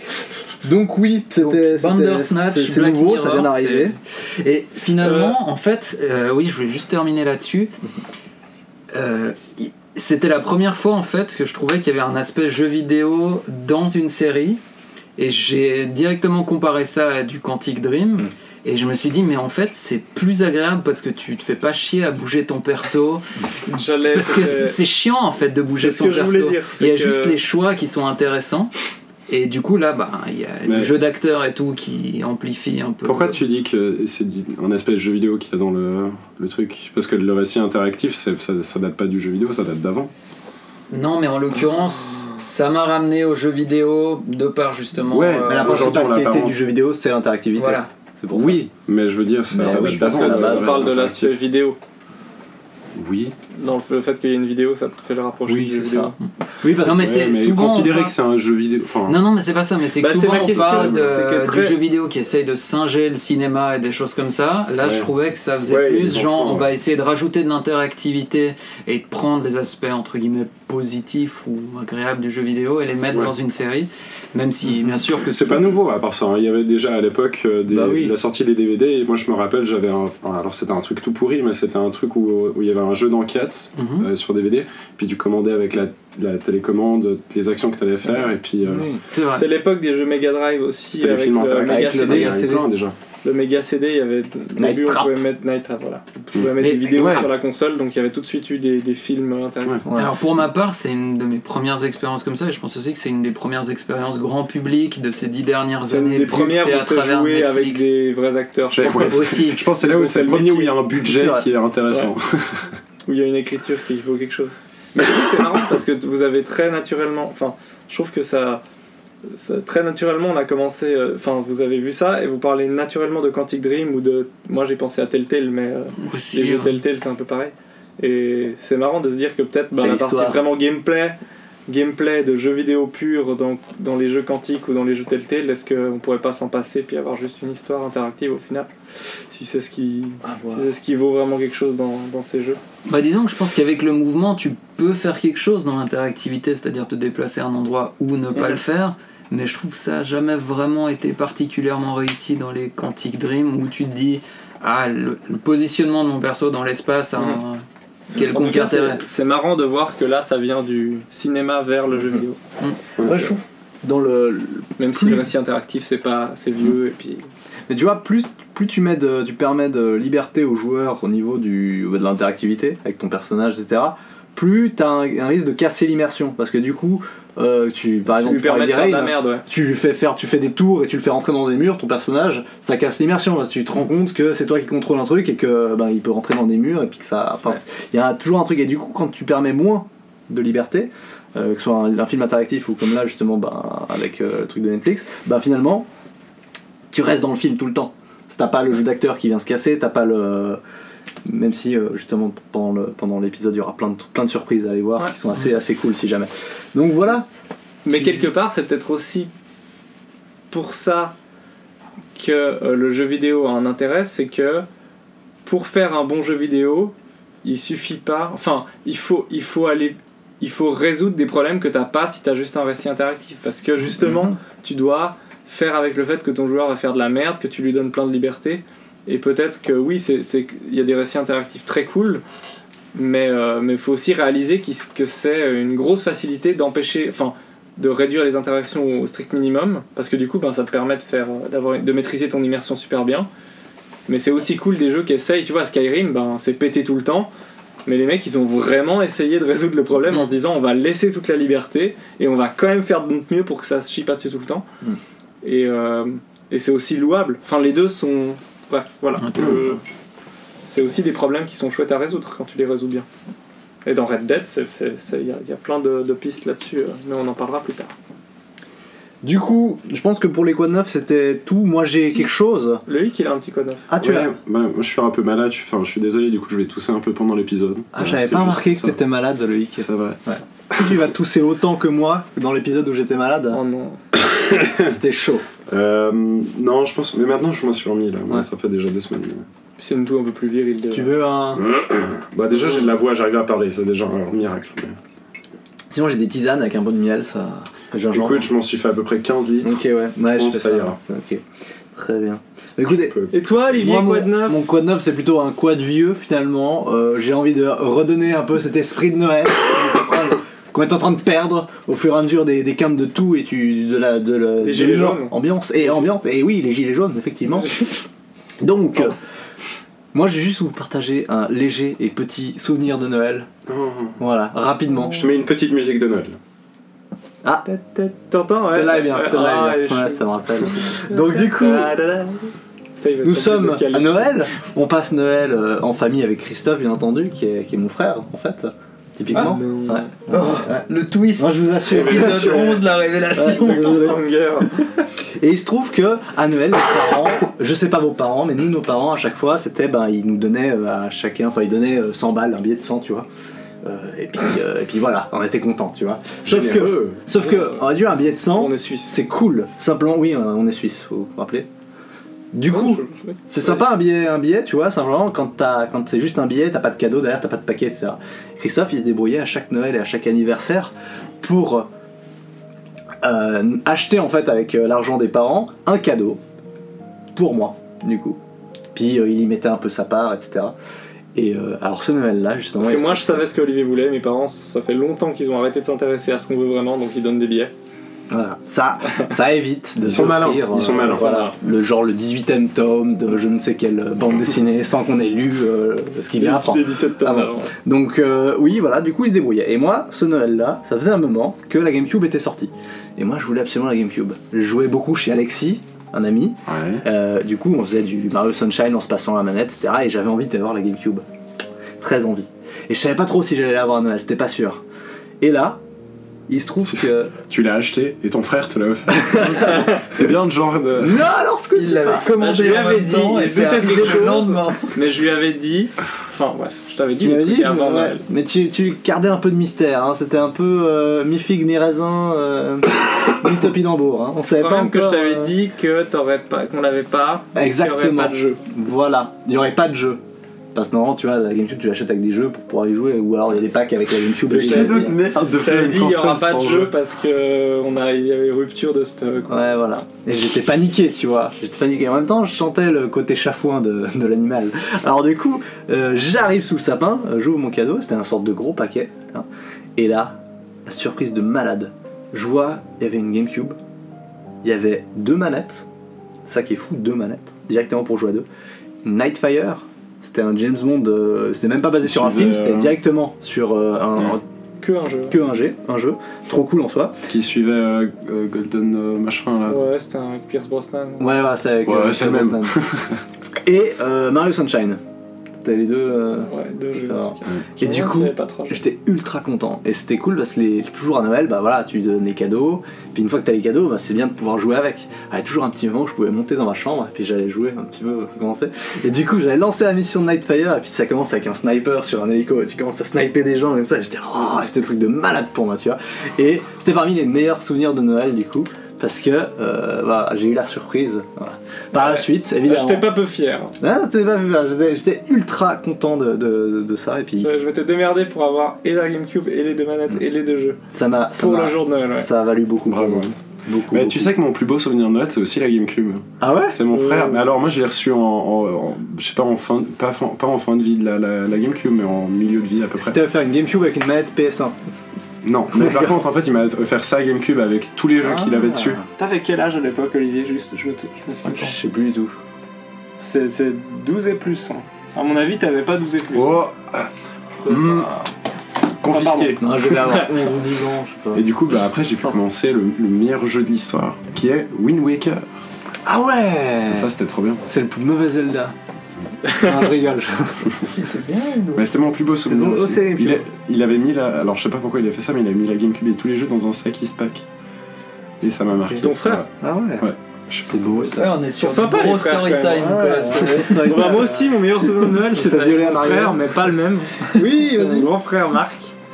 Donc oui, c'était c'était- Bandersnatch, c'est c'est Black nouveau, ça Mirror, vient d'arriver. c'est- Et finalement, en fait, euh, oui, je voulais juste terminer là-dessus. Euh, y- C'était la première fois en fait que je trouvais qu'il y avait un aspect jeu vidéo dans une série. Et j'ai directement comparé ça à du Quantic Dream. Mm. Et je me suis dit, mais en fait, c'est plus agréable parce que tu te fais pas chier à bouger ton perso. J'allais. Parce que c'est euh, c'est chiant en fait de bouger c'est ce son que je perso. voulais dire, Il y a c'est que- juste les choix qui sont intéressants. Et du coup là, bah, il y a le Mais- jeu d'acteur et tout qui amplifie un peu. Pourquoi le- tu dis que c'est du- un aspect jeu vidéo qu'il y a dans le, le truc Parce que le récit interactif, c'est- ça, ça date pas du jeu vidéo, ça date d'avant. Non, mais en l'occurrence, ça m'a ramené au jeu vidéo de par justement. Ouais, Mais la Euh, aujourd'hui, principale on l'a pas qualité en- du jeu vidéo, c'est l'interactivité. voilà. C'est pour ça. Oui, mais je veux dire, ça, Mais ça oui, date Je pense d'avant. que la ça base, parle de l'aspect l'interactif. vidéo. Oui, Dans le fait qu'il y ait une vidéo, ça te fait le rapprocher. Oui, du c'est jeu vidéo. ça. Oui, parce Non, mais que c'est Ouais, mais souvent. on considérer parle- que c'est un jeu vidéo. Enfin, Non, non, mais c'est pas ça, mais c'est que Bah, c'est souvent ma on question, parle c'est de, que très- du jeu vidéo qui essaye de singer le cinéma et des choses comme ça. Là, Ouais. je trouvais que ça faisait Ouais, plus ils ont genre, fait, on ouais. va essayer de rajouter de l'interactivité et de prendre les aspects entre guillemets positifs ou agréables du jeu vidéo et les mettre Ouais. dans une série. Même Mhm. si, bien sûr, que C'est pas nouveau à part ça. hein. Il y avait déjà à l'époque euh, des- Bah oui. la sortie des DVD. Et moi, je me rappelle, j'avais un. enfin, alors, c'était un truc tout pourri, mais c'était un truc où, où il y avait un jeu d'enquête Mhm. euh, sur DVD. Puis tu commandais avec la, la télécommande les actions que t'allais faire. Et puis. euh, Mm. C'est vrai. C'est l'époque des jeux Mega Drive aussi. C'était euh, les Avec films le Mega interactifs. le CD. Il y en avait CD. plein, déjà. Le Mega CD, il y avait. Au Night début, on Trap. pouvait mettre Night Trap, voilà. On pouvait mettre Mais- des vidéos ouais. sur la console, donc il y avait tout de suite eu des des films interactifs. Ouais. Ouais. Alors pour ma part, c'est une de mes premières expériences comme ça, et je pense aussi que c'est une des premières expériences grand public de ces dix dernières C'est une années. des vu que premières c'est où à c'est travers joué avec Netflix des vrais acteurs, je C'est- crois, ouais, c'est- aussi. Je pense que c'est là où Donc, c'est le c'est premier le où il y a un budget C'est vrai. qui est intéressant. où il y a une écriture qui vaut quelque chose. Mais du coup, c'est marrant parce que vous avez très naturellement. Enfin, je trouve que ça. ça- très naturellement, on a commencé. euh, Enfin, vous avez vu ça et vous parlez naturellement de Quantic Dream ou de. Moi, j'ai pensé à Telltale, mais euh, Aussi, les jeux ouais. Telltale, c'est un peu pareil. Et c'est marrant de se dire que peut-être bah, Quelle la partie histoire. vraiment gameplay, gameplay de jeux vidéo pur dans, dans les jeux quantiques ou dans les jeux Telltale, est-ce qu'on pourrait pas s'en passer puis avoir juste une histoire interactive au final Si c'est ce qui, Ah, si c'est ce qui vaut vraiment quelque chose dans, dans ces jeux. Bah disons que je pense qu'avec le mouvement, tu peux faire quelque chose dans l'interactivité, c'est-à-dire te déplacer à un endroit ou ne pas Mhm. le faire. Mais je trouve que ça n'a jamais vraiment été particulièrement réussi dans les Quantic Dream où tu te dis ah le, le positionnement de mon perso dans l'espace a un En tout quelconque cas, intérêt. c'est- C'est marrant de voir que là, ça vient du cinéma vers le jeu Mm. vidéo. Après, je trouve dans le. Même si Plus- le récit interactif, c'est pas, c'est vieux et puis. Mais tu vois, plus, plus tu, mets de- tu permets de liberté aux joueurs au niveau du, de l'interactivité avec ton personnage, etc., plus t'as un, un risque de casser l'immersion. Parce que du coup, euh, tu, Ah, par Tu exemple, lui prends permet de Heavy faire de la Rain, merde, ouais. tu lui fais faire, tu fais des tours et tu le fais rentrer dans des murs, ton personnage, ça casse l'immersion parce que tu te rends compte que c'est toi qui contrôle un truc et que ben, il peut rentrer dans des murs et puis que ça, enfin, il y a toujours un truc et du coup quand tu permets moins de liberté, euh, que ce soit un, un film interactif ou comme là justement ben, avec euh, le truc de Netflix, ben finalement tu restes dans le film tout le temps. T'as pas le jeu d'acteur qui vient se casser, t'as pas le même si euh, justement pendant le- pendant l'épisode il y aura plein de, plein de surprises à aller voir Ouais. qui sont assez assez cool si jamais. Donc voilà, Mais quelque part, c'est peut-être aussi pour ça que euh, le jeu vidéo a un intérêt, c'est que pour faire un bon jeu vidéo, il suffit pas. Enfin, il faut, il faut aller, il faut résoudre des problèmes que t'as pas si t'as juste un récit interactif, parce que justement, tu dois faire avec le fait que ton joueur va faire de la merde, que tu lui donnes plein de liberté. Et peut-être que oui, c'est- c'est- il y a des récits interactifs très cool, mais il faut aussi réaliser qu'il- que c'est une grosse facilité d'empêcher, enfin, de réduire les interactions au strict minimum, parce que du coup, ben, ça te permet de, faire, d'avoir, de maîtriser ton immersion super bien. Mais c'est aussi cool des jeux qui essayent, tu vois, Skyrim, ben, c'est pété tout le temps. Mais les mecs, ils ont vraiment essayé de résoudre le problème en se disant on va laisser toute la liberté et on va quand même faire de notre mieux pour que ça se chie pas dessus tout le temps. Mm. Et, euh, et c'est aussi louable. Enfin, les deux sont. Bref, voilà. Intéressant. Euh, c'est aussi des problèmes qui sont chouettes à résoudre quand tu les résous bien. Et dans Red Dead, il y, a- y a plein de, de pistes là-dessus, euh, mais on en parlera plus tard. Du coup, je pense que pour les quad 9, c'était tout. Moi, j'ai quelque chose. Loïc, il a un petit code neuf. Ah, tu Ouais, as. bah, moi, je suis un peu malade, je, suis- enfin, je suis désolé, du coup je vais tousser un peu pendant l'épisode. Ah, Voilà, j'avais c'était pas juste remarqué que ça. t'étais malade, Loïc. C'est vrai. tu vas tousser autant que moi dans l'épisode où j'étais malade. Oh non. C'était chaud. Euh, non, je pense. Mais maintenant je m'en suis remis là, Moi, Ouais. ça fait déjà deux semaines. mais- C'est une tout un peu plus viril déjà. Tu veux un. Bah déjà j'ai de la voix, j'arrive à parler, c'est déjà un miracle. mais- Sinon, j'ai des tisanes avec un peu de miel, ça. Gingembre. Écoute, je m'en suis fait à peu près 15 litres. Ok, ouais, ouais, je fais pense que ça ça. ira. ça, Ok, très bien. Bah, écoutez, Et toi, Olivier, moi, quoi mon- de neuf Mon quad neuf, c'est plutôt un quad vieux finalement. Euh, J'ai envie de redonner un peu cet esprit de Noël qu'on est en train de- qu'on est en train de perdre au fur et à mesure des, des quintes de tout et tu, de la, de la Des de gilets l'humeur, jaunes. ambiance et ambiance et oui les gilets jaunes effectivement. Donc Oh. euh, moi je vais juste vous partager un léger et petit souvenir de Noël. Oh. Voilà rapidement. Ah. Oh. Je te mets une petite musique de Noël. Ta- ta- T'entends ouais. Celle-là est bien, Ouais, celle-là ah, est bien. je- hein. Ah, Ouais, ça me rappelle. Donc du coup. Ta- ta- ta. Ça, il va Nous taper sommes le calme. à Noël, on passe Noël euh, en famille avec Christophe, bien entendu, qui est, qui est mon frère, en fait, typiquement. Ah, non. Ouais. Le twist Moi, je vous assure. Épisode 11, la Ouais, révélation désolé. Cliffhanger. Et il se trouve que à Noël, nos parents, je sais pas vos parents, mais nous, nos parents, à chaque fois, c'était, ben, ils nous donnaient euh, à chacun, enfin, ils donnaient euh, 100 balles, un billet de 100, tu vois. Euh, et, puis, euh, et puis voilà, on était contents, tu vois. Sauf que, Généreux. sauf que, on a dû un billet de 100, On est suisse. c'est cool. Simplement, oui, on est suisse, faut vous rappeler. Du coup, C'est sympa un billet, un billet, tu vois, simplement quand, t'as- quand c'est juste un billet, t'as pas de cadeau derrière, t'as pas de paquet, etc. Christophe, il se débrouillait à chaque Noël et à chaque anniversaire pour euh, acheter en fait avec euh, l'argent des parents un cadeau pour moi, du coup. Puis euh, il y mettait un peu sa part, etc. Et euh, alors ce Noël-là, justement. Parce que il moi, se- je savais ce que Olivier voulait. Mes parents, ça fait longtemps qu'ils ont arrêté de s'intéresser à ce qu'on veut vraiment, donc ils donnent des billets. Voilà, ça, ça évite de Ils sont malins, s'offrir, ils sont malins. voilà, le genre le 18ème tome de je ne sais quelle euh, bande dessinée sans qu'on ait lu euh, ce qu'il vient apprendre. Des 17 tonnes Ah bon. avant. Donc euh, oui, voilà, du coup il se débrouillait. Et moi, ce Noël-là, ça faisait un moment que la GameCube était sortie. Et moi, je voulais absolument la GameCube. Je jouais beaucoup chez Alexis, un ami. Ouais. Euh, du coup, on faisait du Mario Sunshine en se passant la manette, etc. Et j'avais envie d'avoir la GameCube. Très envie. Et je savais pas trop si j'allais l'avoir à Noël, c'était pas sûr. Et là, il se trouve que... Tu l'as acheté et ton frère te l'a offert. c'est bien le genre de. non, alors ce que Il c'est l'avait pas Ah, je lui commandé en avais même dit, temps il et c'est doutait de arrivé quelque le chose. lendemain. Mais je lui avais dit. Enfin, bref, je t'avais Tu dit des m'avais trucs dit, je- avant ouais, Noël. mais tu, tu gardais un peu de mystère, hein, c'était un peu euh, mi figue mi raisin, euh, mi topinambour. Hein. On savait Quand pas même que je encore, t'avais euh, dit que t'aurais pas, qu'on l'avait pas, qu'il y aurait Exactement. pas de jeu. Voilà, il n'y aurait pas de jeu. Parce que normalement, tu vois, la GameCube, tu l'achètes avec des jeux pour pouvoir y jouer, ou alors il y a des packs avec la GameCube. Le et des- cadeau de merde de Je t'avais faire dit une il y aura console pas de sans jeu parce que euh, on a, il y avait rupture de euh, stock. Ouais, voilà. Et j'étais paniqué, tu vois. J'étais paniqué. En même temps, je sentais le côté chafouin de, de l'animal. Alors du coup, euh, j'arrive sous le sapin, euh, j'ouvre mon cadeau, c'était un sorte de gros paquet. hein. et là, la surprise de malade. Je vois, il y avait une GameCube, il y avait deux manettes, ça qui est fou, deux manettes, directement pour jouer à deux. Nightfire, c'était un James Bond, euh, c'était même pas basé sur un Sur film, des, c'était euh, directement sur euh, un, Ouais. Que un jeu. que un jeu, un jeu, trop cool en soi. Qui suivait euh, euh, Golden euh, machin là. Ouais, c'était un Pierce Brosnan. Ouais, ouais, c'est avec Ouais, euh, c'est Pierce le même. Brosnan. Et euh, Mario Sunshine. C'était les deux. euh, Ouais, deux jeux. Alors, en tout cas. Et Je du pense coup, qu'il y avait pas trois jeux. J'étais ultra content. Et c'était cool parce que les- toujours à Noël, bah voilà, tu donnes les cadeaux. Puis une fois que t'as les cadeaux, bah, c'est bien de pouvoir jouer avec. Ah, et toujours un petit moment où je pouvais monter dans ma chambre et puis j'allais jouer un petit peu, commencer. Et du coup, j'avais lancé la mission de Nightfire et puis ça commence avec un sniper sur un hélico et tu commences à sniper des gens comme ça. et J'étais, oh, c'était un truc de malade pour moi, tu vois. Et c'était parmi les meilleurs souvenirs de Noël du coup. Parce que euh, bah, j'ai eu la surprise. voilà. Par la Ouais. suite, Ah, évidemment. J'étais pas peu fier. Ah, c'était pas vu, j'étais- j'étais ultra content de, de- de- de ça et puis Ouais, Je m'étais démerdé pour avoir et la GameCube et les deux manettes et les deux jeux. ça m'a ça Pour m'a- le jour de Noël, ouais. ça a valu beaucoup Bravo. beaucoup, Mais beaucoup. tu sais que mon plus beau souvenir de Noël, c'est aussi la GameCube. ah ouais C'est mon Euh. frère. Mais alors moi, j'ai reçu en, en- en- je sais pas en fin, pas, fin- pas en fin de vie de la, la- la GameCube, mais en milieu de vie à peu Est-ce que près. t'avais faire une GameCube avec une manette PS1 Non. Mais par contre, en fait, il m'a offert sa GameCube avec tous les jeux qu'il avait dessus. T'avais quel âge à l'époque, Olivier Juste, je me, je me Ah, Je sais plus du tout. C'est c'est 12 et plus. hein. À mon avis, t'avais pas 12 et plus. Oh, T'avais hmm. pas- confisqué. Non, je devais avoir 11 ou 12 ans, je sais pas. Et du coup, bah, après, j'ai pu commencer le, le meilleur jeu de l'histoire, qui est Wind Waker. Ah ouais Et ça, c'était trop bien. C'est le plus mauvais Zelda. non, je rigole. C'est bien, Uno. Mais c'était mon plus beau souvenir. C'est- aussi. oh, c'est- Il, a- il avait mis la. Alors, je sais pas pourquoi il a fait ça, mais il a mis la GameCube et tous les jeux dans un sac pack. Et ça m'a marqué. Ton frère Ah ouais Je sais pas. C'est beau ça. Ouais, on est sur Ils sont une sympas, les grosse frères, story quand time. même. Ah quoi. ouais, C'est- c'est vrai. Bon, bah, moi aussi, mon meilleur souvenir de Noël, c'était T'as violé avec mon à Mario. frère, mais pas le même. Oui, Euh, Mon vas-y. grand frère Marc,